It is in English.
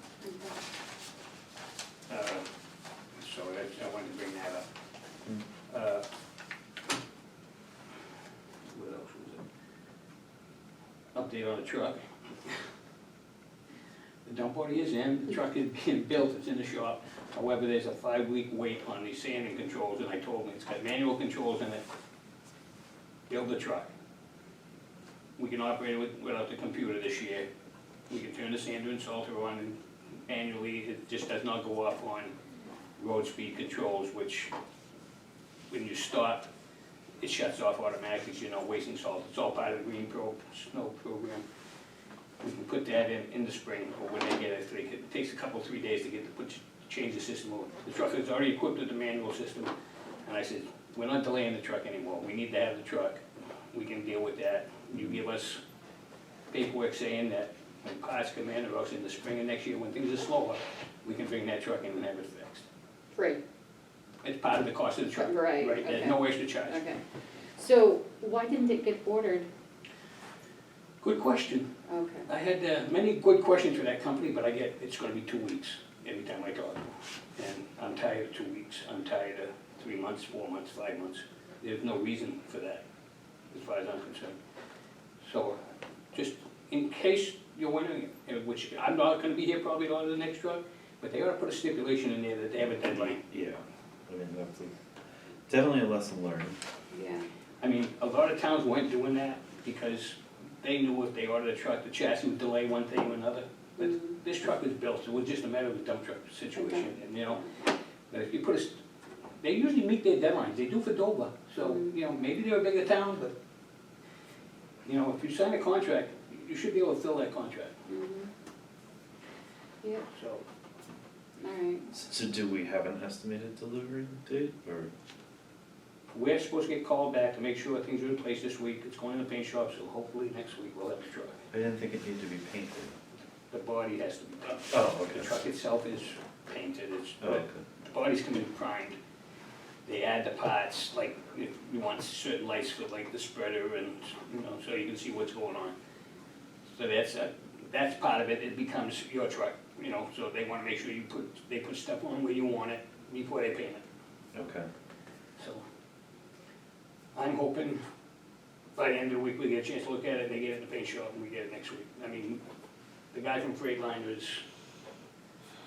Uh, So I, I wanted to bring that up. Uh, What else was it? Update on the truck. The dump body is in, the truck is being built, it's in the shop. However, there's a five-week wait on the sanding controls, and I told him it's got manual controls in it. Build the truck. We can operate it with- without the computer this year. We can turn the sander and salter on manually, it just does not go off on road speed controls, which when you stop, it shuts off automatically, so you're not wasting salt. It's all part of the green pro, snow program. We can put that in, in the spring, or when they get it, they could, it takes a couple, three days to get to put, change the system over. The truck is already equipped with the manual system, and I said, we're not delaying the truck anymore, we need to have the truck, we can deal with that. You give us paperwork saying that when cars come in, or else in the spring of next year, when things are slower, we can bring that truck in and have it fixed. Free, It's part of the cost of the truck. Right, There's okay. no extra charge. okay. So why didn't it get ordered? Good question. Okay, I had uh, many good questions for that company, but I get, it's gonna be two weeks every time I talk. And I'm tired of two weeks, I'm tired of three months, four months, five months. There's no reason for that, as far as I'm concerned. So, uh, just in case you're wondering, uh, which I'm not gonna be here probably a lot of the next truck, but they ought to put a stipulation in there that they have a deadline. Yeah, I mean, that's a, definitely a lesson learned. yeah, I mean, a lot of towns weren't doing that because they knew if they ordered a truck, the chassis would delay one thing or another. But Mm. this truck was built, so it was just a matter of a dump truck situation, and you know, but if you put a, st- they usually meet their deadlines, they do for Dover, so, Mm. you know, maybe they're a bigger town, but, you know, if you sign a contract, you should be able to fill that contract, mhm. Yeah, so. all right, So do we have an estimated delivery date or? We're supposed to get called back to make sure things are in place this week, it's going in the paint shop, so hopefully next week we'll have the truck. I didn't think it needed to be painted. The body has to be done. Oh, The truck itself is painted, it's, Oh, okay. the body's come in primed. They add the parts, like, if you want certain lights for like the spreader and, you know, so you can see what's going on. So that's, a- that's part of it, it becomes your truck, you know, so they wanna make sure you put, they put stuff on where you want it before they paint it, Okay, so. I'm hoping by the end of the week, we get a chance to look at it, they get it in the paint shop, and we get it next week. I mean, the guy from Freightliner is,